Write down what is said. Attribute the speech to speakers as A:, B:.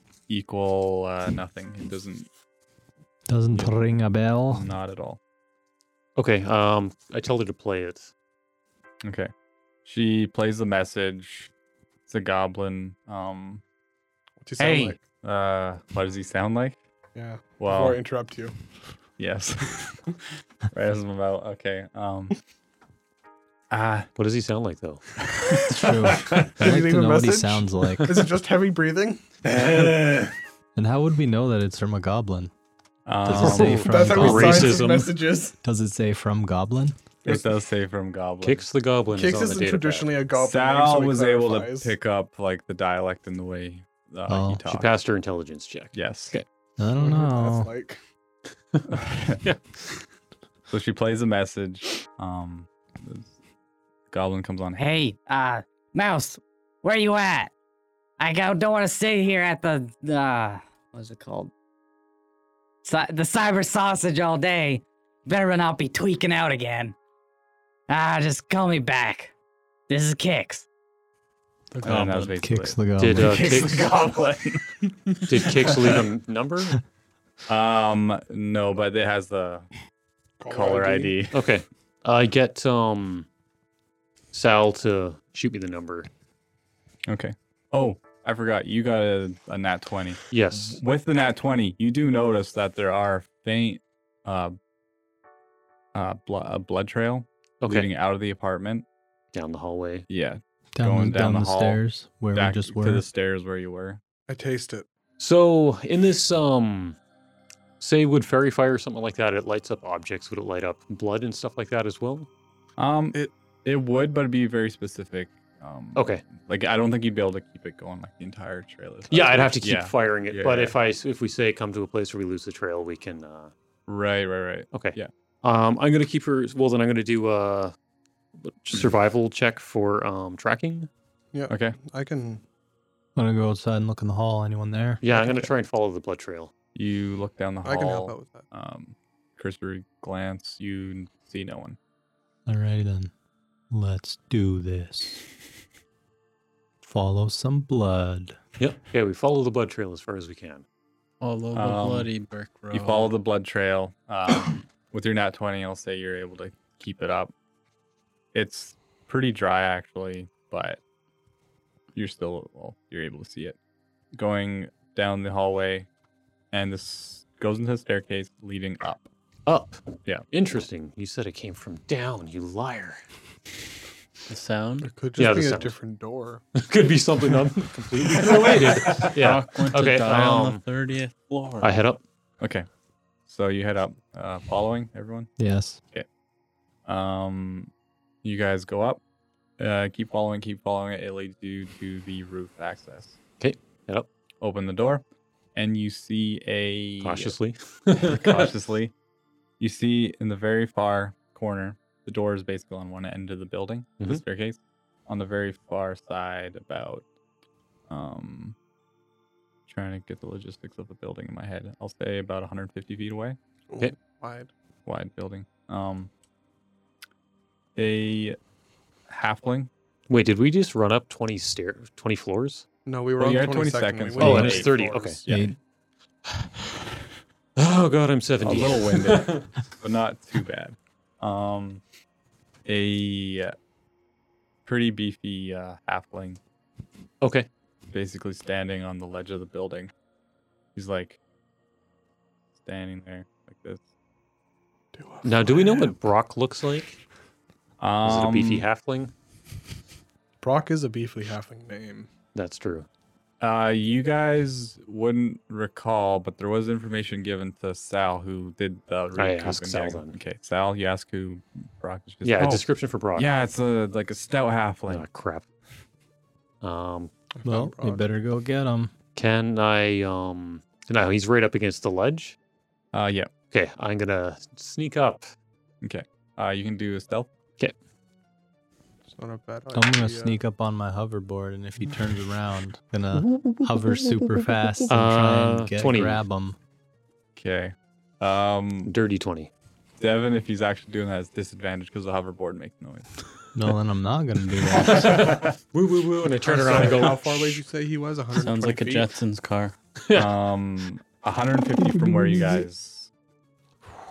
A: equal uh, nothing. It doesn't.
B: Doesn't ring a bell.
A: Not at all.
C: Okay, um, I told her to play it.
A: Okay. She plays the message. It's a goblin. Um.
D: What's he sound
C: Hey.
D: like?
A: Uh. What does he sound like?
D: Yeah.
A: Well.
D: Before I interrupt you.
A: Yes. Rasmavel. Okay. Um. Ah.
C: What does he sound like though?
B: It's true. I'd
D: he
B: like
D: leave
B: to
D: a
B: know what he
D: message?
B: sounds like.
D: Is it just heavy breathing?
B: And how would we know that it's from a goblin?
A: um,
B: it say from
D: That's how we sign his
C: Racism.
D: messages.
B: Does it say from goblin?
A: it does say from goblin.
C: Kicks the goblin.
D: Kix
C: is on the
D: isn't
C: data
D: traditionally a goblin. name, so
A: Sal
D: he
A: was able to
D: clarifies.
A: pick up like the dialect and the way uh,
B: Oh.
A: he
B: She
C: pack. She
A: talked.
C: passed her intelligence check.
A: yes.
C: Okay.
B: I
A: Mm-hmm.
B: don't
D: Wonder what
B: know.
D: That's like.
C: Yeah.
A: So she plays a message. Um, the goblin comes on. Hey,
E: Hey, uh, Mouse, where you at? I go- don't want to sit here at the, uh, what's it called? Ci- the cyber sausage all day. Better not be tweaking out again. Ah, just call me back. This is Kix.
A: the
F: goblin
A: basically
B: Kicks the goblin.
C: Did uh,
A: Kicks
C: Kix,
A: the goblin.
C: did Kix leave a number?
A: um, no, but it has the caller ID.
C: Okay, I get um Sal to shoot me the number.
A: Okay. Oh, I forgot. You got a, a nat twenty.
C: Yes.
A: With the nat twenty, you do notice that there are faint, uh, uh, blo- a blood trail
C: Okay.
A: leading out of the apartment.
C: Down the hallway.
A: Yeah,
B: down,
A: going
B: the,
A: down
B: down
A: the
B: the,
A: hall,
B: stairs where we
A: back
B: just
A: to
B: were.
A: the stairs where you were.
D: I taste it.
C: So in this um, say would fairy fire something like that? It lights up objects. Would it light up blood and stuff like that as well?
A: Um, it
D: It-
A: it would, but it'd be very specific. Um,
C: Okay.
A: Like I don't think you'd be able to keep it going like the entire trailer.
C: Yeah, I'd have to keep
A: Yeah.
C: firing it.
A: Yeah,
C: but
A: yeah.
C: if I if we say come to a place where we lose the trail, we can. Uh,
A: Right, right, right.
C: okay.
A: Yeah.
C: Um, I'm gonna keep her. Well, then I'm gonna do a survival check for um tracking.
A: Okay.
D: I can.
B: I'm gonna go outside and look in the hall. Anyone there?
C: Yeah, I'm gonna try and follow the blood trail.
A: You look down the hall.
D: I can help out with that.
A: Um, cursory glance. You see no one.
B: Alrighty then. Let's do this. Follow some blood.
C: Yep. Okay, we follow the blood trail as far as we can.
F: All over
A: Um,
F: bloody brick road.
A: You follow the blood trail. Um, with your nat twenty, I'll say you're able to keep it up. It's pretty dry actually, but you're still well. You're able to see it going down the hallway, and this goes into a staircase leading up.
C: Up.
A: Yeah.
C: Interesting. You said it came from down. You liar.
F: the sound.
D: There could just
C: Yeah, the
D: be a
C: sound.
D: different door.
C: Could be something I'm completely related. Uh-huh. Yeah.
F: Doc went
C: Okay,
F: to die on the
C: um,
F: thirtieth floor.
C: I head up.
A: Okay. So you head up, uh, following everyone.
B: Yes.
A: Um, you guys go up. Uh, keep following, keep following it. It leads you to the roof access.
C: 'Kay, head up.
A: Open the door, and you see a
C: Cautiously.
A: cautiously. You see in the very far corner, the door is basically on one end of the building, the
C: Mhm.
A: staircase. On the very far side, about um, trying to get the logistics of the building in my head. I'll say about 150 feet away
C: Okay.
D: Wide.
A: wide building. Um, a halfling.
C: Wait, did we just run up 20 stair 20 floors?
D: No, we were
A: Well,
D: on
A: you're
D: the
A: at 20
D: 22nd.
A: seconds, so
D: we went
A: Oh,
D: on
A: and it's
D: eight
C: 30,
D: floors.
C: okay.
A: Yeah.
B: Eight.
C: Oh god, I'm
A: A
C: 70.
A: little winded, but not too bad. Um, a pretty beefy uh, halfling,
C: okay.
A: basically standing on the ledge of the building. He's like standing there like this.
D: Do a
C: Now, do we know
D: flip.
C: what Brock looks like? Is
A: Um,
C: it a beefy halfling?
D: Brock is a beefly halfling name.
C: That's true.
A: Uh, you guys wouldn't recall, but there was information given to Sal who did the.
C: I
A: recouping
C: asked Sal
A: thing.
C: then.
A: Okay, Sal, you ask who Brock is. She goes,
C: Yeah,
A: "Oh,
C: a description for Brock.
A: Yeah, it's a like a stout halfling.
C: Ah, crap. Um,
D: I found
B: Well, we
D: Brock.
B: better go get him.
C: can I um no, he's right up against the ledge.
A: Uh, yeah.
C: Okay, I'm going to sneak up.
A: Uh, you can do a stealth.
C: 'Kay.
D: Not a bad
B: I'm gonna
D: idea.
B: sneak up on my hoverboard, and if he turns around, gonna hover super fast and try
C: Uh,
B: and get,
C: 20.
B: grab him.
A: Okay. Um,
C: Dirty 20.
A: Devin, if he's actually doing that, is disadvantage because the hoverboard makes noise.
B: No, then I'm not gonna do that.
C: Woo, woo, woo. And I turn
D: I'm
C: around and
D: sorry,
C: go,
D: How far away did you say he was? 120
F: Sounds like a
D: feet?
F: Jetsons car.
A: um, 150 from where you guys.